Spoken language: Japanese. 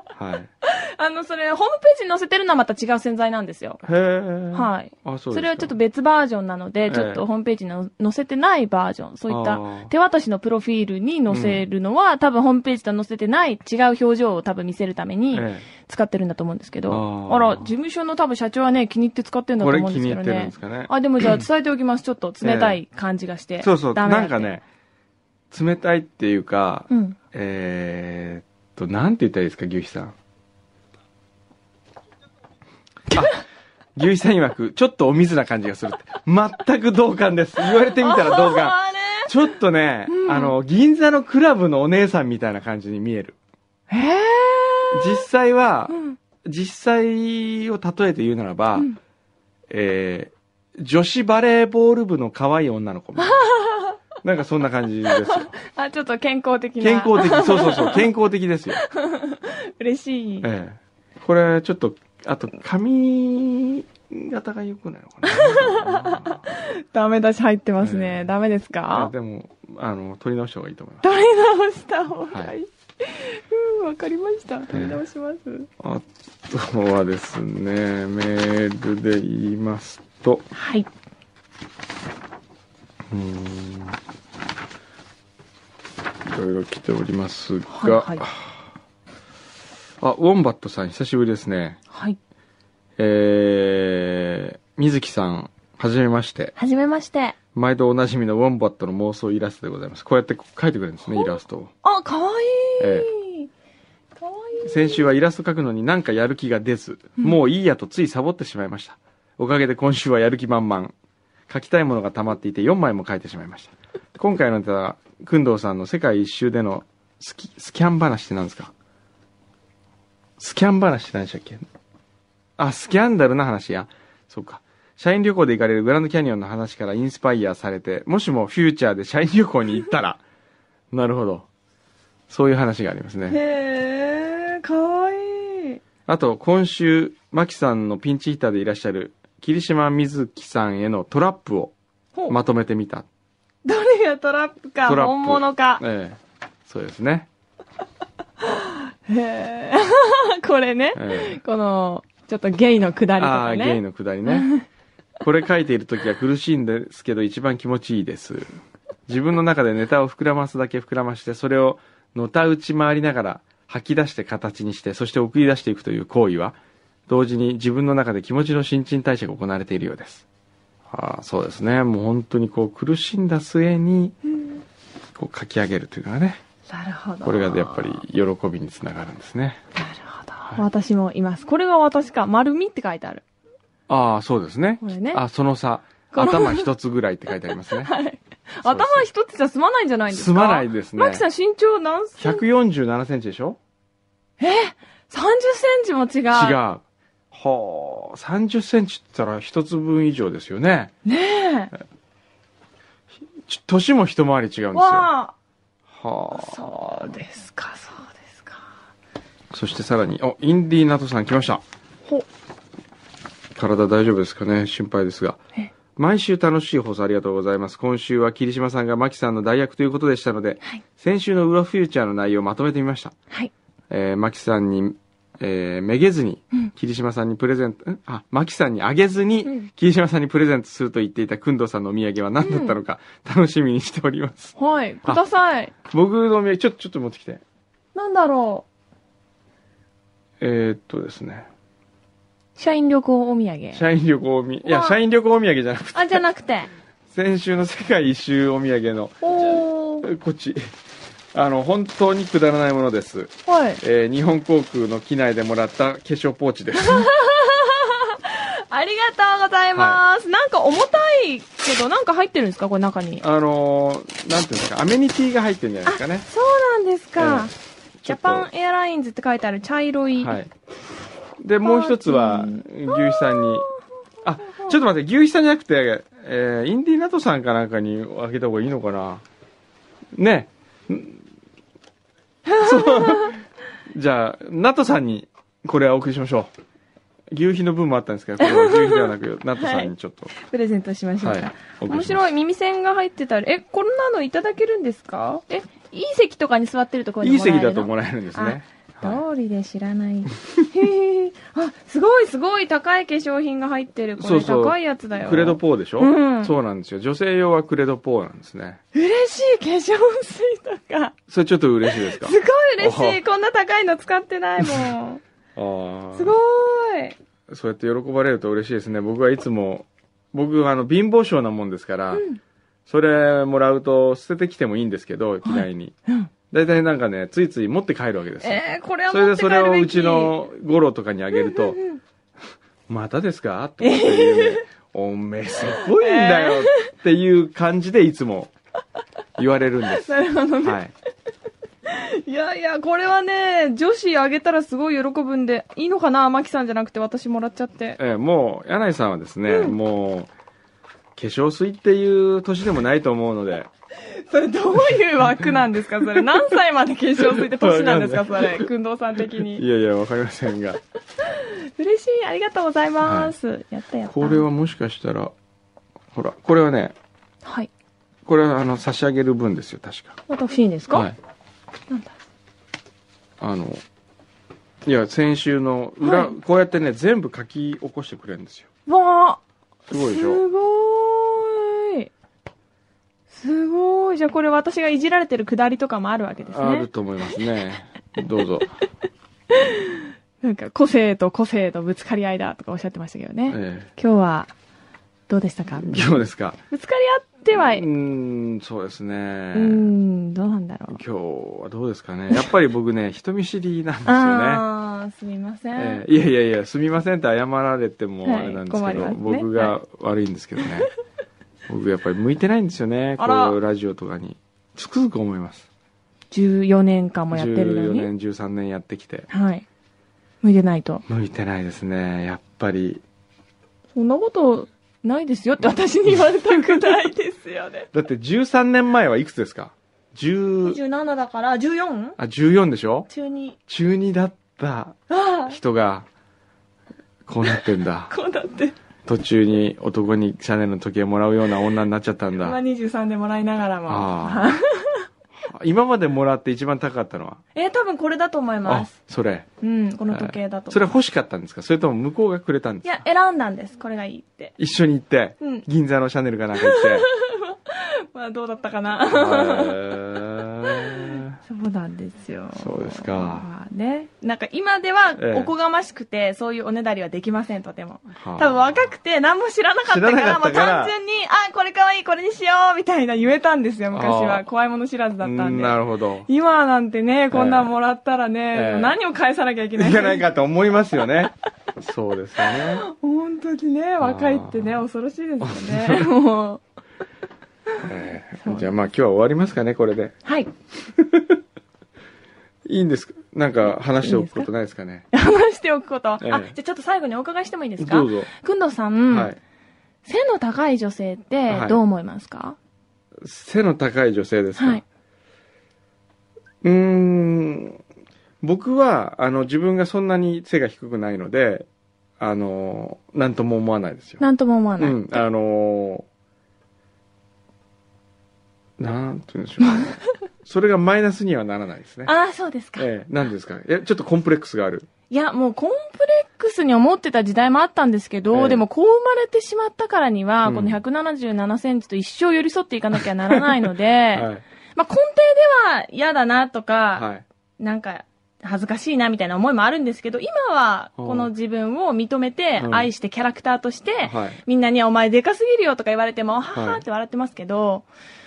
はい。へあの、それ、ホームページに載せてるのはまた違う洗剤なんですよ。え。はい。あ、そうですかそれはちょっと、別バージョンなので、えちょっとホームページにの載せてないバージョン、そういっあたー手渡しのプロフィールに載せるのは、多分ホームページとは載せてない違う表情を多分見せるためにえ使ってるんだと思うんですけど、あーあら、事務所の多分社長はね、気に入って使ってるんえ、だことれ思うん気ですに入けどってるんねです。かね。あ、でもじゃあ伝えておきます。ちょっと冷たい感じがして。そうそう、ダメだなっんてか。ね、冷たいっていうか、うん。えー、っと、なんて言ったらいいですか、牛肥さん。あ、牛肥さん曰く、ちょっとお水な感じがするって。全く同感です。言われてみたら同感。あれちょっとね、うんあの、銀座のクラブのお姉さんみたいな感じに見える。へえ。実際はう、ん。実際を例えて言うならば、うんえー女子バレーボール部の可愛い女の子みたいな。なんかそんな感じですよ。 あ、ちょっと健康的な。健康的、そうそうそう、健康的ですよ。嬉しい。ええ。これ、ちょっと、あと、髪型が良くないのかなダメ出し入ってますえね。えダメですいかやでも、あの、取り直した方がいいと思います。取り直した方がはいいい。うん、わかりました。取り直します。あとはですね、メールで言いますと、はい。うーんいろいろ来ておりますが、はい、はい。あ、ウォンバットさん、久しぶりですね。はい。えー、水木さん、はじめまして。はじめまして。毎度おなじみのウォンバットの妄想イラストでございます。こうやって描いてくれるんですね、イラストを。あ、かわいえい。かわいい。先週はイラスト描くのになんかやる気が出ず、もういいやとついサボってしまいました。おかげで今週はやる気満々。描きたいものが溜まっていて4枚も描いてしまいました。今回のネタは、くんどうさんの世界一周でのスキスキャン話って何ですかスキャン話って何でしたっけあ、スキャンダルな話や。そうか。社員旅行で行かれるグランドキャニオンの話からインスパイアされて、もしもフューチャーで社員旅行に行ったら、 なるほど。そういう話がありますね。へえ、かわいい。あと、今週、マキさんのピンチヒッターでいらっしゃる、霧島みずきさんへのトラップをほうまとめてみた。どれがトラップか、トラップ本物か。ええ。そうですね。へえ。 これね。ええこの、ちょっとゲイのくだりとああかー、ね。ゲイのくだりね。これ書いている時は苦しいんですけど、一番気持ちいいです。自分の中でネタを膨らますだけ膨らまして、それをのたうち回りながら吐き出して形にして、そして送り出していくという行為は、同時に自分の中で気持ちの新陳代謝が行われているようです。ああ、そうですね。もう本当にこう苦しんだ末に、こう書き上げるというのはね、なるほど。これがやっぱり喜びにつながるんですね。なるほど、私もいます。これが私か。丸みって書いてある。ああ、そうですね。これねあ、その差。この頭一つぐらいって書いてありますね。 はい。そう頭一つじゃ済まないんじゃないですかすまないでですねマ。キさん身長何センチ147センチでしょ ?30 センチも違違う。う。はあ、30センチって言ったら一つ分以上ですよね。ねえ。ち年も一回り違うんですよ。はわあ。あ。そうですか、そうですか。そしてさらに、お、インディーナトさん来ました。ほ、体大丈夫ですかね心配ですがえ。毎週楽しい放送ありがとうございます。今週は霧島さんがマキさんの代役ということでしたので、はい先週の裏フューチャーの内容をまとめてみました。はい。えー、マキさんに、えーめげずに、霧島さんにプレゼント、んあ、マキさんにあげずに、うん霧島さんにプレゼントすると言っていたくんどさんのお土産は何だったのか、楽しみにしております。はい、ください。僕のお土産、ちょっと、ちょっと持ってきて。なんだろえー、っとですね。う。社員旅行お土産。社員旅行おみ、いや、わあ社員旅行お土産じゃなくて、あ、じゃなくて。先週の世界一周お土産の、おー。こっち。あの、本当にくだらないものです。はい。えー日本航空の機内でもらった化粧ポーチ です。ありがとうございます。なんか重たいけど、なんか入ってるんですかこれ中に。あのーなんていうんですか、アメニティが入ってるんじゃないですかね。そうなんですか。えジャパンエアラインズって書いてある茶色い。はい。で、もう一つは、パ牛肥さんに、あ、ちょっと待って、牛肥さんじゃなくて、えーインディーナトさんかなんかにあげた方がいいのかな。ね。んそう。じゃあ、ナトさんに、これはお送りしましょう。牛肥の分もあったんですけど、これは牛肥ではなく、ナトさんにちょっと、プレゼントしましょうはいか。。お送面りしま白すい耳栓が入ってたり、え、こんなのいただけるんですかえ、いい席とかに座ってるところにいいもらえる席のだともらえるんですね。はい通りで知らない。へえ。あ、すごいすごい高い化粧品が入ってる。これそうそう高いやつだよ。クレドポーでしょ、うんそうなんですよ。女性用はクレドポーなんですね。嬉しい化粧水とか。それちょっと嬉しいですかすごい嬉しい。おこんな高いの使ってない もん。あーすごい。そうやって喜ばれると嬉しいですね。僕はいつも、僕はあの貧乏症なもんですから、それもらうと捨ててきてもいいんですけど、機内に。うん大体なんかね、ついつい持って帰るわけですよ。えー、これはそれ持でって帰そるべきれをうちの五郎とかにあげると、またですかとかっていう ね、おめえすごいんだよっていう感じでいつも言われるん です。なるほどね。はい。いやいや、これはね、女子あげたらすごい喜ぶんで、いいのかなマキさんじゃなくて私もらっち ゃって。ええもう、柳井さんはですね、もう、化粧水っていう年でもないと思うので、それどういう枠なんですかそれ。何歳まで化粧水って年なんですかそれ。くんどうさん的にい。やいや、わかりませんが。嬉しい。ありがとうございます。やったやった。これはもしかしたら、ほら、これはね、はい。これはあの、差し上げる分ですよ、確か。私いいんですか、はい。なんだあの、いや、先週の裏、はいこうやってね、全部書き起こしてくれるんですよ。わあすごいでしすょ。ごーい。すごい。じゃあこれ私がいじられてるくだりとかもあるわけですあるね。と思いますね。どう ぞ。なんか個性と個性とぶつかり合いだとかおっしゃってましたけどね。ええ今日はどうでしたか今日ですか。ぶつかり合っては、ううーん、そうですね。ーん、どうなんだろう。今日はどうですかね。やっぱり僕ね、人見知りなんですよね。ああ、すみません。ええいやいやいや、すみませんって謝られてもあれなんですはけいど、困りますね僕が悪いんですけど ね。僕やっぱり向いてないんですよね。こあらういうラジオとかに。つくづく思います。 14年間もやってるの14に。年、13年やってきて。はい。向いてないと。向いてないですね。やっぱり。そんなことないですよって私に言われたくないですよ ね。だって13年前はいくつですか ?10、 27だから 14? あ、14でしょ中2。中2だったあ人が、こうなってんだあ、。こうだって。途中に男にシャネルの時計もらうような女になっちゃったん まだ。あ23でもらいながらも。ああ。今までもらって一番高かったのは えー、多分これだと思いまあす。、それ。うん、この時計だと。それ欲しかったんですかそれとも向こうがくれたんいですやか、選んだんです。これがいいって。一緒に行って、うん銀座のシャネルかなんか行って。まあ、どうだったかへな。ーそうなんですよ。そうですかまあね。なんか今ではええおこがましくて、そういうおねだりはできません、とても。はあ 多分若くて何も知らなかったか知ら、らなかもっうたから単純に、あ、これかわいい、これにしよう、みたいな言えたんですよ、昔あは。あ怖いもの知らずだったんで。なるほど。今なんてね、こんなんもらったらね、ええもう何を返さなきゃいけいない。 かないかと思いますよね。そうですよね。本当にね、若いってね、あー恐ろしいですよね。も う。えーじゃあまあ今日は終わりますかね、これで。はい。いいんですかなんか話しておくことないですかね。 話しておくこと。あ、ええじゃあちょっと最後にお伺いしてもいいですかどうぞ、くんどうさん、はい。背の高い女性ってはいどう思いますか背の高い女性ですか、はい。うーん。僕は、あの、自分がそんなに背が低くないので、あの、なんとも思わないですよ。なんとも思わうない。ん、あのなんて言うんでしょう、 ね。それがマイナスにはならないですね。ああ、そうですか。ええ、なんですかえ、ちょっとコンプレックスがある。いや、もうコンプレックスに思ってた時代もあったんですけど、ええでもこう生まれてしまったからには、うんこの177センチと一生寄り添っていかなきゃならないの で、はい。まあ根底では嫌だなとか、はい。なんか恥ずかしいなみたいな思いもあるんですけど、今はこの自分を認めてう、ん愛してキャラクターとして、はい。みんなにお前でかすぎるよとか言われても、ははーって笑ってますけど、